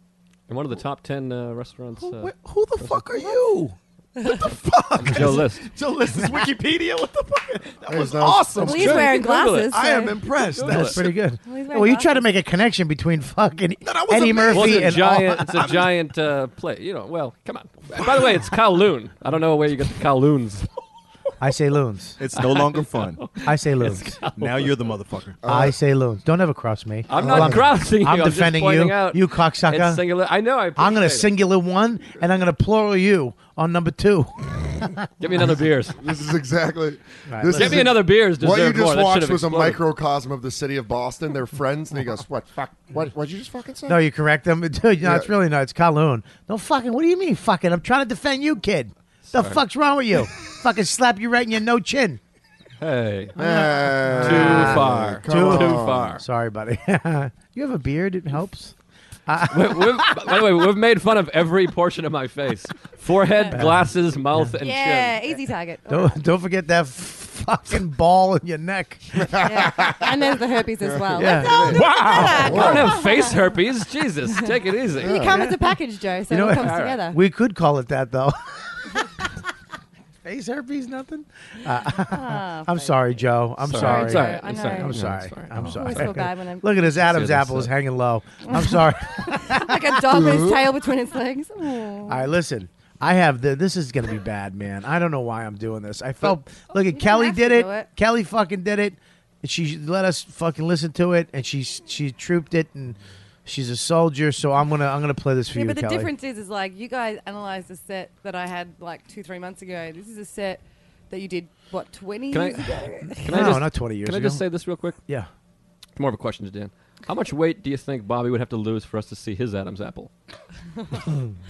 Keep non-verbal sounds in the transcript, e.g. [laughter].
and one of the top ten uh, restaurants. Uh, Wh- who the fuck are you? [laughs] Joe List. So this is Wikipedia. What the fuck? That There's was no- awesome. well, he's wearing Google it. glasses. I [laughs] am so- impressed. That's That's pretty good. Well, he's Well, wearing you try to glasses. make a connection between fucking that was Eddie amazing. Well, Murphy it's a and giant. all. It's a giant uh, play. You know. Well, come on. By the way, it's Kowloon. I don't know where you get the Kowloons. [laughs] I say loons. It's no [laughs] longer fun. I say [laughs] loons. now you're the motherfucker. Uh, I say loons. Don't ever cross me. I'm Well, not crossing you. I'm I'm just defending pointing you. out you It's cocksucker. singular. I know. I. I'm gonna appreciate it. singular one and I'm gonna plural you on number two. [laughs] Get me another beers. This is exactly. this Get is me another beers. What you deserved more. just That should watched have was a exploded. microcosm of the city of Boston. They're friends, and he goes, "What? Fuck? What? What'd you just fucking say?" No, you correct them. [laughs] Dude, no, Yeah. it's really not. It's Kowloon. No fucking. What do you mean fucking? I'm trying to defend you, kid. The fuck's wrong with [laughs] you? fucking slap you right in your no chin. Hey. Eh, Too far. come Too, on. far. Sorry, buddy. [laughs] you have a beard. It helps. We- we've, by the way, we've made fun of every portion of my face: forehead, glasses, mouth, and Yeah, chin. easy target. Don't don't forget that fucking ball in your neck. Yeah. and there's the herpes as well. Yeah. Let's all I don't have face herpes. Jesus, take it [laughs] easy. It comes as a package, Joe, so You know it all what? comes together. We could call it that [laughs] though. Face herpes, nothing. Ah, I'm fuck. sorry, Joe. I'm sorry. Sorry, sorry. I I'm sorry. know. I'm I'm sorry. Oh, I'm I sorry. always feel bad when I'm [laughs] Look at this Adam's See what apple is this- hanging low. I'm [laughs] sorry. like a dog with his tail between its legs. Aw. All right, listen. I have the. This is gonna be bad, man. I don't know why I'm doing this. I felt. Look at don't Kelly have did to it. do it. Kelly fucking did it. And she let us fucking listen to it, and she she trooped it, and she's a soldier. So I'm gonna I'm gonna play this for Yeah, you, but the Kelly. difference is, is like you guys analyzed a set that I had like two, three months ago. This is a set that you did what twenty Can I- years ago. [laughs] Can no, I just, not 20 years Can I ago. just say this real quick? yeah. It's more of a question to Dan. How much weight do you think Bobby would have to lose for us to see his Adam's apple? The,